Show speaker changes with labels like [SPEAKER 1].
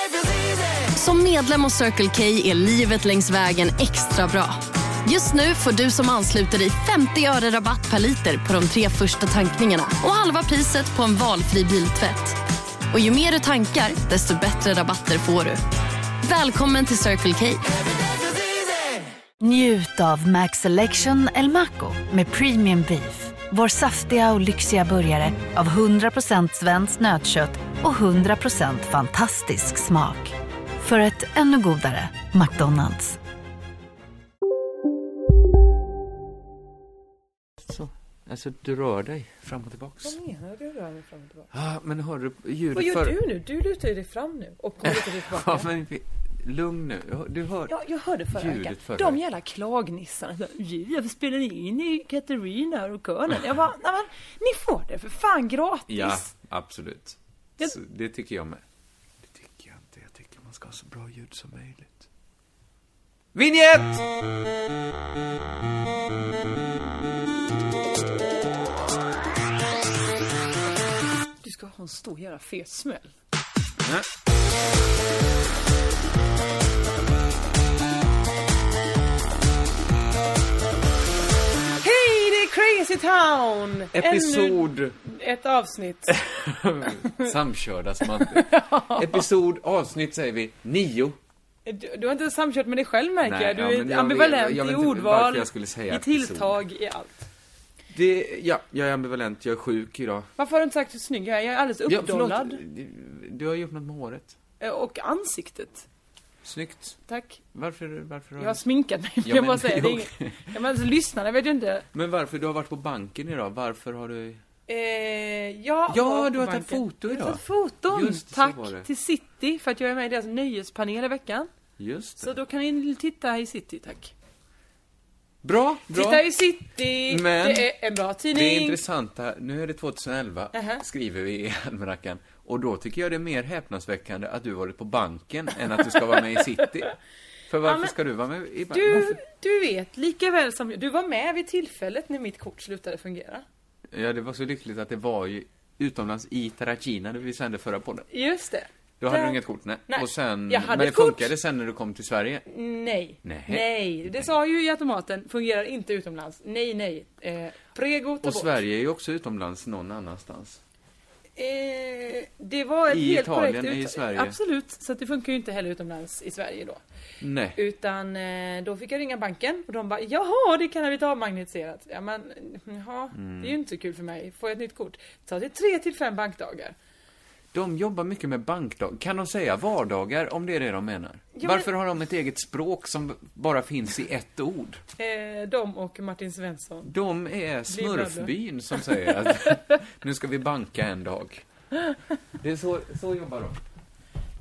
[SPEAKER 1] Som medlem hos Circle K är livet längs vägen extra bra. Just nu får du som ansluter dig 50 öre rabatt per liter på de tre första tankningarna och halva priset på en valfri biltvätt. Och ju mer du tankar, desto bättre rabatter får du. Välkommen till Circle K.
[SPEAKER 2] Njut av Max Selection El Maco med Premium Beef. Vår saftiga och lyxiga burgare av 100% svenskt nötkött och 100% fantastisk smak. För ett ännu godare McDonalds.
[SPEAKER 3] Så. Alltså du rör dig fram och tillbaks.
[SPEAKER 4] Vad menar du rör mig fram och tillbaka?
[SPEAKER 3] Ah, men hör du ljudet
[SPEAKER 4] Vad gör
[SPEAKER 3] för...
[SPEAKER 4] du nu? Du lutar ju dig fram nu och kommer inte dig tillbaka.
[SPEAKER 3] Ja, men vi- lugn nu. Du hör...
[SPEAKER 4] Ja, jag hörde förra
[SPEAKER 3] Ljudet
[SPEAKER 4] veckan.
[SPEAKER 3] förra
[SPEAKER 4] De
[SPEAKER 3] veckan.
[SPEAKER 4] jävla klagnissarna. Så, Jag spelar in i Katarina och Körnen. Jag bara, nej men ni får det för fan gratis.
[SPEAKER 3] Ja, absolut.
[SPEAKER 4] Jag-
[SPEAKER 3] Så, det tycker jag med. Det tycker jag inte. Jag tycker man ska ha så bra ljud som möjligt. Vignett!
[SPEAKER 4] Du ska ha en stor jävla fet smäll.
[SPEAKER 3] Nej.
[SPEAKER 4] Hej, det är Crazy Town! Ännu
[SPEAKER 3] Episod...
[SPEAKER 4] ett avsnitt.
[SPEAKER 3] Samkörda som alltid. Episod, avsnitt säger vi, nio.
[SPEAKER 4] Du, du har inte samkört med dig själv märker
[SPEAKER 3] Nej,
[SPEAKER 4] jag. Du
[SPEAKER 3] ja,
[SPEAKER 4] är
[SPEAKER 3] men jag
[SPEAKER 4] ambivalent
[SPEAKER 3] vet- jag vet
[SPEAKER 4] i
[SPEAKER 3] inte
[SPEAKER 4] ordval,
[SPEAKER 3] varför jag skulle säga
[SPEAKER 4] i
[SPEAKER 3] episod.
[SPEAKER 4] tilltag, i allt.
[SPEAKER 3] Det, ja, jag är ambivalent, jag är sjuk idag.
[SPEAKER 4] Varför har du inte sagt hur snygg jag är? Jag är alldeles
[SPEAKER 3] Ja, förlåt,
[SPEAKER 4] uppdollad.
[SPEAKER 3] du- du har gjort något med håret.
[SPEAKER 4] Eh, Och ansiktet.
[SPEAKER 3] Snyggt.
[SPEAKER 4] Tack.
[SPEAKER 3] Varför, varför har
[SPEAKER 4] Jag har
[SPEAKER 3] du...
[SPEAKER 4] sminkat mig,
[SPEAKER 3] Mm. Ja,
[SPEAKER 4] jag
[SPEAKER 3] men-
[SPEAKER 4] bara säger det. är
[SPEAKER 3] jo.
[SPEAKER 4] inget- Ja, men alltså, lyssnarna vet ju inte.
[SPEAKER 3] Men varför, du har varit på banken idag, varför har du...
[SPEAKER 4] Eh, jag
[SPEAKER 3] Ja,
[SPEAKER 4] var
[SPEAKER 3] du
[SPEAKER 4] på
[SPEAKER 3] har tagit
[SPEAKER 4] banken.
[SPEAKER 3] foto
[SPEAKER 4] Jag har
[SPEAKER 3] idag.
[SPEAKER 4] tagit foton!
[SPEAKER 3] Just det, så
[SPEAKER 4] Tack
[SPEAKER 3] var det.
[SPEAKER 4] till City för att jag är med i deras nöjespanel i veckan.
[SPEAKER 3] Just
[SPEAKER 4] Så
[SPEAKER 3] det.
[SPEAKER 4] då kan ni titta i City, tack.
[SPEAKER 3] Bra, bra.
[SPEAKER 4] Titta i City!
[SPEAKER 3] Men-
[SPEAKER 4] det är en bra
[SPEAKER 3] Det är
[SPEAKER 4] tidning!
[SPEAKER 3] intressanta, nu är det 2011,
[SPEAKER 4] Aha.
[SPEAKER 3] skriver vi i almanackan. Och då tycker jag det är mer häpnadsväckande att du varit på banken än att du ska vara med i City. För varför
[SPEAKER 4] men-
[SPEAKER 3] ska du vara med i banken?
[SPEAKER 4] Du, du vet lika väl som jag, du var med vid tillfället när mitt kort slutade fungera.
[SPEAKER 3] Ja, det var så lyckligt att det var ju utomlands i Terracina, där vi sände förra podden.
[SPEAKER 4] Just det.
[SPEAKER 3] Då hade
[SPEAKER 4] Där-
[SPEAKER 3] du inget kort, nej.
[SPEAKER 4] Nej,
[SPEAKER 3] Och sen,
[SPEAKER 4] jag hade
[SPEAKER 3] men det
[SPEAKER 4] ett kort.
[SPEAKER 3] funkade sen när du kom till Sverige.
[SPEAKER 4] Nej.
[SPEAKER 3] Nej.
[SPEAKER 4] Det sa ju i automaten, fungerar inte utomlands. Nej, nej. Eh, prego, ta
[SPEAKER 3] Och
[SPEAKER 4] bort.
[SPEAKER 3] Sverige är ju också utomlands någon annanstans.
[SPEAKER 4] Eh, det var ett
[SPEAKER 3] I
[SPEAKER 4] helt
[SPEAKER 3] Italien,
[SPEAKER 4] korrekt
[SPEAKER 3] i
[SPEAKER 4] ut-
[SPEAKER 3] Sverige.
[SPEAKER 4] Absolut, så att det funkar ju inte heller utomlands i Sverige då.
[SPEAKER 3] Nej.
[SPEAKER 4] Utan eh, då fick jag ringa banken och de bara Jaha, det kan vi ta avmagnetiserat. Ja men, jaha,
[SPEAKER 3] Mm.
[SPEAKER 4] det är ju inte så kul för mig. Får jag ett nytt kort? Så det är tre till fem bankdagar.
[SPEAKER 3] De jobbar mycket med bankdag. Kan de säga vardagar om det är det de menar?
[SPEAKER 4] men-
[SPEAKER 3] Varför har de ett eget språk som bara finns i ett ord?
[SPEAKER 4] Eh, de och Martin Svensson.
[SPEAKER 3] De är smurfbyn som säger att nu ska vi banka en dag. Det är så, så jobbar de.